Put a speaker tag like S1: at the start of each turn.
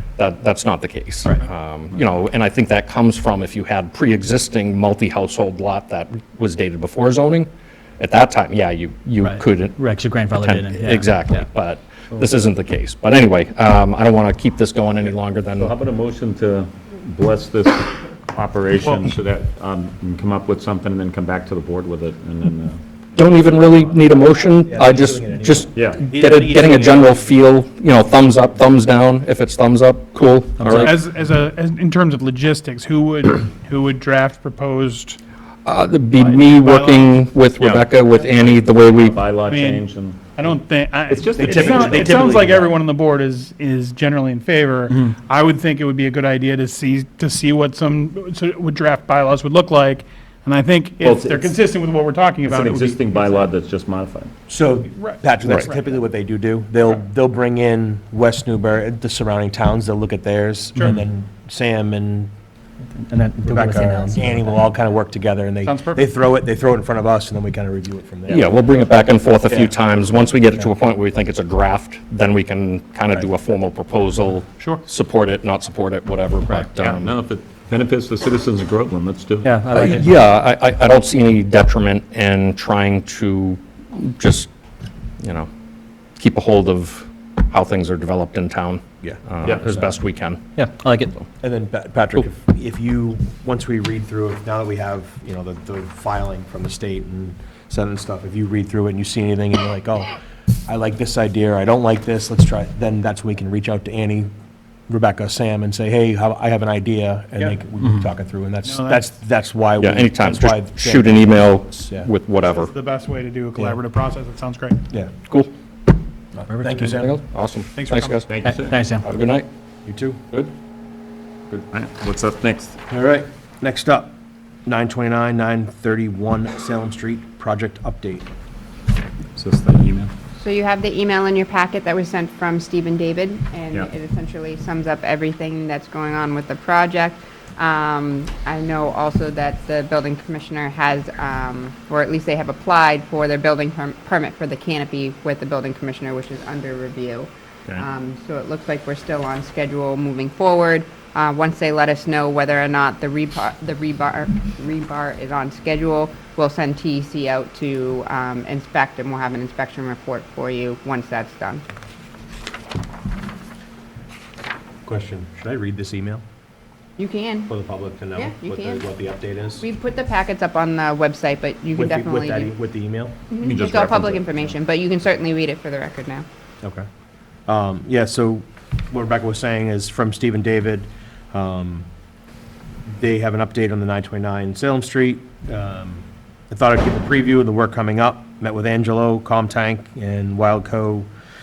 S1: That, that's not the case.
S2: Right.
S1: Um, You know, and I think that comes from if you had pre-existing multi-household lot that was dated before zoning, at that time, yeah, you, you
S2: Right.
S1: could.
S2: Right, 'cause your grandfather
S1: poten-
S2: didn't, yeah.
S1: Exactly, but this isn't the case. But anyway, um, I don't want to keep this going any longer than.
S3: How about a motion to bless this operation so that, um, we can come up with something and then come back to the board with it and then, uh,
S1: don't even really need a motion, I just, just
S3: Yeah.
S1: get a- getting a general feel, you know, thumbs up, thumbs down, if it's thumbs up, cool, all right.
S4: As, as a, as- in terms of logistics, who would, who would draft proposed,
S1: Uh, it'd Be me working with Rebecca, with Annie, the way we,
S3: bylaw
S4: mean-
S3: change and.
S4: I don't think, I, it
S3: just a- They
S4: sounds,
S3: typically-
S4: it sounds like everyone on the board is, is generally in favor.
S3: Mm-hmm.
S4: I would think it would be a good idea to see, to see what some, so what draft bylaws would look like. And I think
S3: Well,
S4: if they're
S3: it's-
S4: consistent with what we're talking
S3: It's
S4: about,
S3: an
S4: it would be,
S3: existing bylaw that's just modified.
S5: So,
S4: Right.
S5: Patrick, that's
S1: Right.
S5: typically what they do do. They'll, they'll bring in West Newbury, the surrounding towns, they'll look at theirs,
S4: Sure.
S5: and then Sam and
S2: And then they'll go with
S5: Rebecca
S2: the
S5: and
S2: same
S5: Annie will all kind of work together, and they,
S4: Sounds perfect.
S5: they throw it, they throw it in front of us, and then we kind of review it from there.
S1: yeah, we'll bring it back and forth a few times. Once we get it to a point where we think it's a draft, then we can kind of do a formal proposal.
S4: Sure.
S1: Support it, not support it, whatever, but,
S3: Yeah,
S1: um,
S3: no, if it benefits the citizens of Groveland, let's do it.
S2: Yeah, I like it.
S1: Uh, yeah, I, I, I don't see any detriment in trying to just, you know, keep a hold of how things are developed in town.
S5: Yeah.
S1: uh,
S3: Yeah.
S1: as best we can.
S2: Yeah, I like it.
S5: And then, Pa- Patrick, if- if you, once we read through, it, now that we have, you know, the, the filing from the state and Senate and stuff, if you read through it and you see anything and you're like, oh, I like this idea, or I don't like this, let's try, it," then that's when we can reach out to Annie, Rebecca, Sam, and say, hey, how- I have an idea, and they
S4: Yeah.
S5: can, we can talk it through, and that's,
S4: No,
S5: that's, that's why. we-
S1: Mm-hmm. Yeah, anytime,
S5: that's why-
S1: just shoot an email
S5: Yeah.
S1: with whatever.
S4: that's the best way to do a collaborative process. That sounds great.
S5: Yeah,
S1: Cool.
S5: thank you, Sam.
S1: Awesome. Thanks,
S4: for coming.
S1: guys.
S3: Thank you, sir.
S2: Thanks, Sam.
S1: Have a good night.
S5: You too.
S1: Good.
S3: Good. All right, What's up next?
S5: All right, next up, 929, 931 Salem Street, project update.
S3: Is this the email?
S6: So you have the email in your packet that was sent from Stephen David, and
S3: Yeah.
S6: it essentially sums up everything that's going on with the project. Um, I know also that the building commissioner has, um, or at least they have applied for their building perm- permit for the canopy with the building commissioner, which is under review.
S3: Okay.
S6: Um, So it looks like we're still on schedule moving forward. Uh, Once they let us know whether or not the rebar, the rebar, rebar is on schedule, we'll send TEC out to um, inspect, and we'll have an inspection report for you once that's done.
S5: Question, should I read this email?
S6: You can.
S5: for the public to know
S6: Yeah, you
S5: what the,
S6: can.
S5: what the update is?
S6: We put the packets up on the website, but you can
S5: With the- with
S6: definitely.
S5: that e-
S6: do- Mm-hmm.
S5: With the email?
S3: You can just
S6: It's all
S3: reference
S6: public
S3: it.
S6: information, but you can certainly read it for the record now.
S5: Okay. Um, yeah, so what Rebecca was saying is from Stephen David, um, they have an update on the 929 Salem Street. Um, I thought I'd give a preview of the work coming up. Met with Angelo, Comtank, and Wildco,